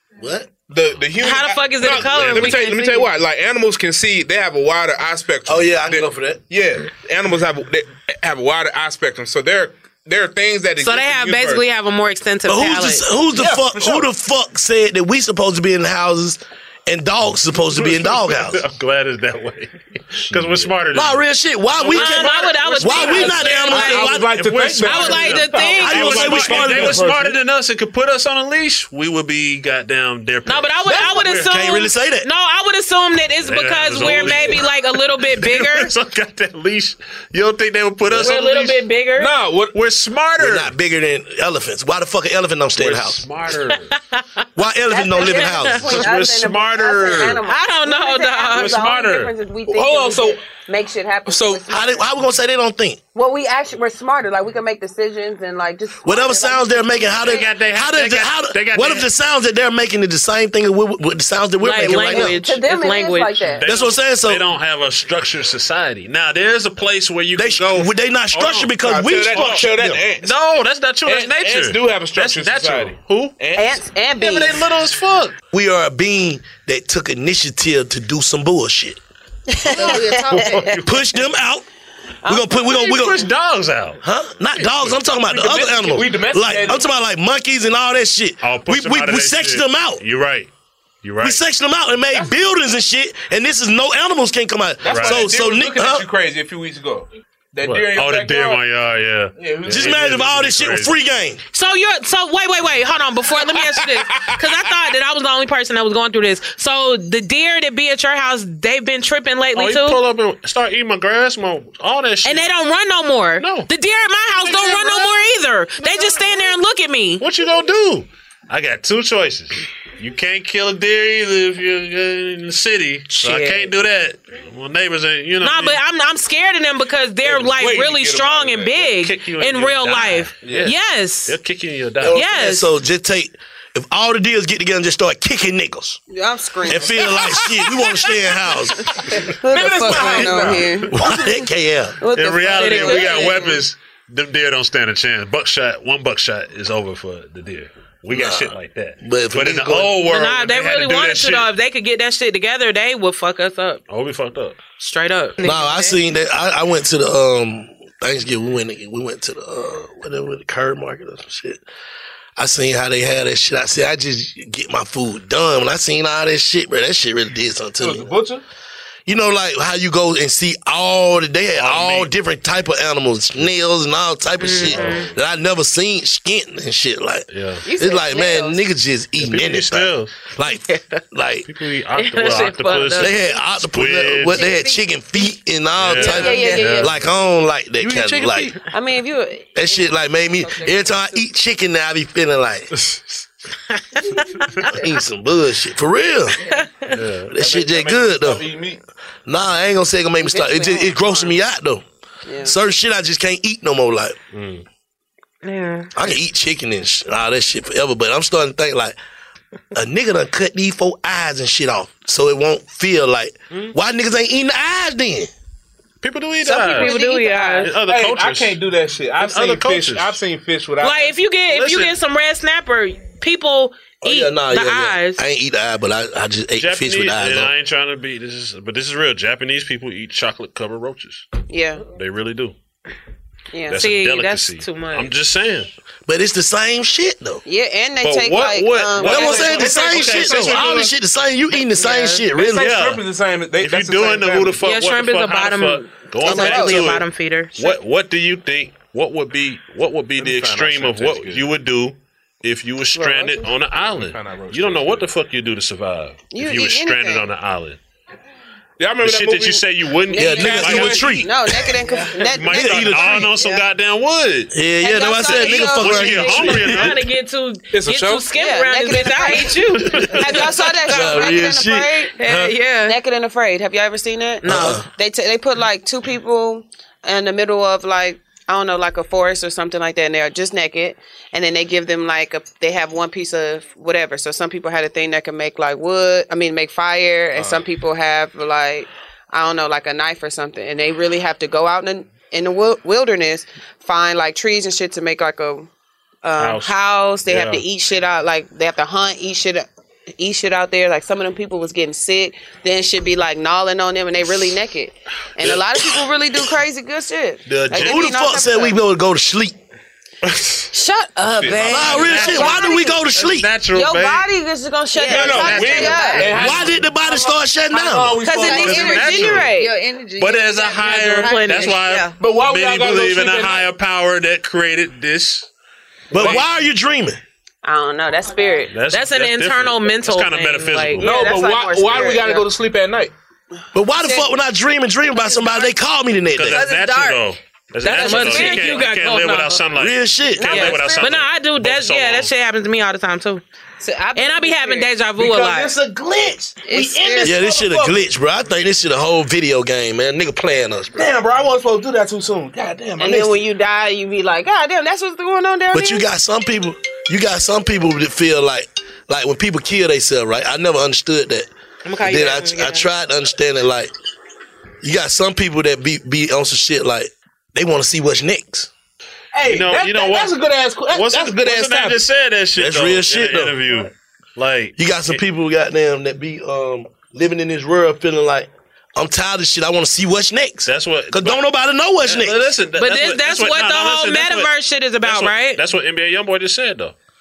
What? The the human. How the fuck is it a color Let me we tell you. can't Let me see? tell you why. Like animals can see. They have a wider eye spectrum. Oh yeah, I They- can go for that. Yeah, animals have they have a wider eye spectrum. So there there are things that so they have basically have a more extensive But who's palate. the, who's the Yeah, fuck for sure. who the fuck said that we supposed to be in houses and dogs supposed to be in dog houses? I'm glad it's that way because we're smarter. Than Nah, real shit. Why we Uh, can't? I would- I would why think- we not the animals? I would Why- like to If we're think that. I would smarter like than to them. think. I If would they say were we smart- smarter than If they were that person. smarter than us and could put us on a leash, we would be goddamn their. No, but I would. I would assume. Can't really say that. No, I would assume that it's Yeah, because it's we're always- maybe like a little bit bigger. so got that leash. You don't think they would put us we're a on little leash? bit bigger. No, what We're smarter. We're not bigger than elephants. Why the fuck an elephant don't stay in We're the house? smarter. Why elephant don't live in houses? We're smarter. I don't know, dog. We're smarter. Hold on, so- make shit happen. so We're How, smarter. they, how we gonna say they don't think? well, we actually we're smarter. Like we can make decisions and like just Whatever sounds they're making, how they, They got they- how they does the, got- how, they got what they- if the sounds that they're making is the same thing as we, with the sounds that we're Like making right language. now? to them It's it is language. like that. They That's what I'm saying, so- they don't have a structured society. Now there is a place where you They can sh- go. they not Hold on. structured because Nah, we tell that- structured tell that them. to ants. No, that's not true. Ants- that's nature. ants do have a structured that's natural. society. Who? Ants and Yeah, but they bees. little as fuck. We are a being that took initiative to do some bullshit. Oh, Push them out. We're gonna put. We're gonna. We're We push gonna. dogs out. Huh? Not dogs. I'm talking about the other domestic- animals. we domesticated Like I'm talking about like monkeys and all that shit. Oh, push we them we, out of we that sectioned shit. them out. You're right. You're right. We sectioned them out and made buildings and shit. And this is no animals can come out. That's Right. why So that deer so was Nick, looking huh? at you crazy a few weeks ago. That What? deer in your oh, the deer in my backyard. yard. Yeah. Yeah, who- just Yeah, imagine if yeah, all yeah, this shit was crazy. free game. So you're so wait wait wait hold on before let me ask you this because I thought that I was the only person that was going through this. So the deer that be at your house, they've been tripping Oh, lately you pull too, up and start eating my grass, my all that shit. and they don't run no more. No. the deer at my house They don't can't run no run. more either. They just stand there and look at me. what you gonna do? I got two choices. You can't kill a deer either if you're in the city. So I Shit. can't do that. My neighbors ain't. You know. Nah, what I but mean? I'm I'm scared of them because they're like waiting to really get 'em out strong of and there. big Kick you and in you'll real die. life. Yeah. Yes. They'll kick you in your diet. Yes. So just take. If all the deals get together and just start kicking niggas I'm screaming. and feel like shit, we want to stay in houses. Who the fuck going on here? Why that KL? What the In fuck reality, is we got this? weapons. Them deer don't stand a chance. Buckshot, one buckshot is over for the deer. We got shit like that. But if But a in nigga the go- old world, nah, when they, had really do that wanted to shit, though. If they could get that shit together, they would fuck us up Oh, we fucked up. straight up. No, I seen that. I, I went to the um Thanksgiving. We went. We went to the uh, whatever the curb market or some shit. I seen how they had that shit. I said, I just get my food done. When I seen all that shit, bro, that shit really did something Was to the me. butcher? You know, like how you go and see all the, they had All the all meat. different type of animals, snails and all type of Mm-hmm. shit that I never seen, skint and shit. Like, Yeah. You it's said like, man, snails. niggas just eating People eat anything. snails. Like, like People eat octo- That well, shit octopus. fucked up. They had octopus. Squid. What they had chicken feet and all Yeah. type Yeah, of yeah, yeah, yeah. like I don't like that eat kind of chicken like feet? I mean, if you that shit like made me every time I eat chicken now I be feeling like Eat some bullshit for real. That shit just good though. Nah, I ain't gonna say it gonna make me stop. It just it grosses me out though. Certain shit I just can't eat no more. Like Mm. Yeah. I can eat chicken and sh- all that shit forever, but I'm starting to think like a nigga done cut these four eyes and shit off, so it won't feel like Hmm? why niggas ain't eating the eyes then. People do eat Some eyes. people do eat eyes. In other Hey, I cultures. can't do that shit. I've In seen other fish. cultures. I've seen fish without. Like if you get if you Listen. get some red snapper, people Oh, eat the eyes. I ain't eat the eye, but I, I just ate the Japanese, fish with the eyes and on. I ain't trying to be this is, but this is real. Japanese people eat chocolate covered roaches. Yeah. They really do. Yeah. That's a delicacy. I'm just saying. But it's the same shit though. Yeah, and they But take what- like what- um, That's what I'm Okay, saying. The okay, same okay, shit since though. we're All doing- this shit the same. You eating the same shit, really? They say shrimp is the same. They, if you're doing the who the fuck, Yeah, what shrimp the is fuck, a bottom. how the fuck, going it's back definitely to a it, bottom feeder. What What do you think? What would be What would be the me find out extreme shrimp of what tastes good. you would do if you were stranded on an find out island? roach You don't know tastes what the fuck you do to survive You if you were eat stranded anything. on an island. Yeah, I The remember that shit movie. that you say you wouldn't Yeah, eat, niggas like, do I a said, treat. No, naked and that, You might Nigga eat eat a a on tree. some goddamn wood. Yeah, yeah. Y'all That's why I saw said the nigga video- fuck Once around. you and get eat hungry shit. I'm trying enough, to get too It's a get show? too skimp Yeah, around this naked bitch. and I afraid. hate you. Have y'all saw that show, Nah, Naked real and shit. Afraid? Hell yeah. Naked and Afraid. Have y'all ever seen that? No. They t- they put like two people in the middle of like I don't know like a forest or something like that, and they're just naked, and then they give them like a they have one piece of whatever. So some people had a thing that can make like wood. I mean, make fire, and Uh. some people have like I don't know like a knife or something, and they really have to go out in the, in the wil- wilderness, find like trees and shit to make like a um, House. house. They have to Yeah. eat shit out. Like they have to hunt, eat shit, eat shit out there. Like some of them people was getting sick. Then should be like gnawing on them, and they really naked. And a lot of people really do crazy good shit. The Like, they Who be the all fuck type said of we be stuff. able to go to sleep? Shut up, man. Nah, real shit. Why do we go to sleep? Natural, Your babe. body is gonna shut No, down. no, Shut we- up. Why did the body start shutting down? Because it needs to It's natural. regenerate. Your energy. But there's a higher. planet. That's why Yeah. But why we all many gotta go believe in sleep a at higher power that created this. But why are you dreaming? I don't know. That's spirit. That's an internal mental That's kind of thing, metaphysical. like- No, Yeah, but that's like why? more why do we spirit, gotta yeah. go to sleep at night? But why the fuck when I dream and dream about somebody, they call me the next Because day? that's Because it's natural, dark. though. That's, That's natural. what though. you You can't, you got can't going live on. without sunlight. Real shit. Can't live without But sunlight. no, I do. That's so yeah. long. That shit happens to me all the time too. So I And I be believe having in spirit. deja vu a lot. a glitch. It's spirit. Yeah, this shit a glitch, bro. I think this shit a whole video game, man. Nigga playing us, bro. Damn, bro, I wasn't supposed to do that too soon. God damn, And then when you die, you be like, God damn, that's what's going on down But here. you got some people, you got some people that feel like, like when people kill themselves, right? I never understood that. I'm gonna call you. then back when we I, Oh, get I done. tried to understand it. Like, you got some people that be be on some shit like they want to see what's next. hey, you know- that- you know that- what? That's a good ass. That, What's that's a good ass I time. just said that shit. That's though, real in shit, the though. Interview. Like You got some people, who goddamn, that be um living in this world feeling like I'm tired of shit. I want to see what's next. That's what- Cause don't nobody know what's next. listen, that- But this, that's, what, no, the no, whole listen, that's metaverse what- shit is about, that's what- right? That's what NBA YoungBoy just said though.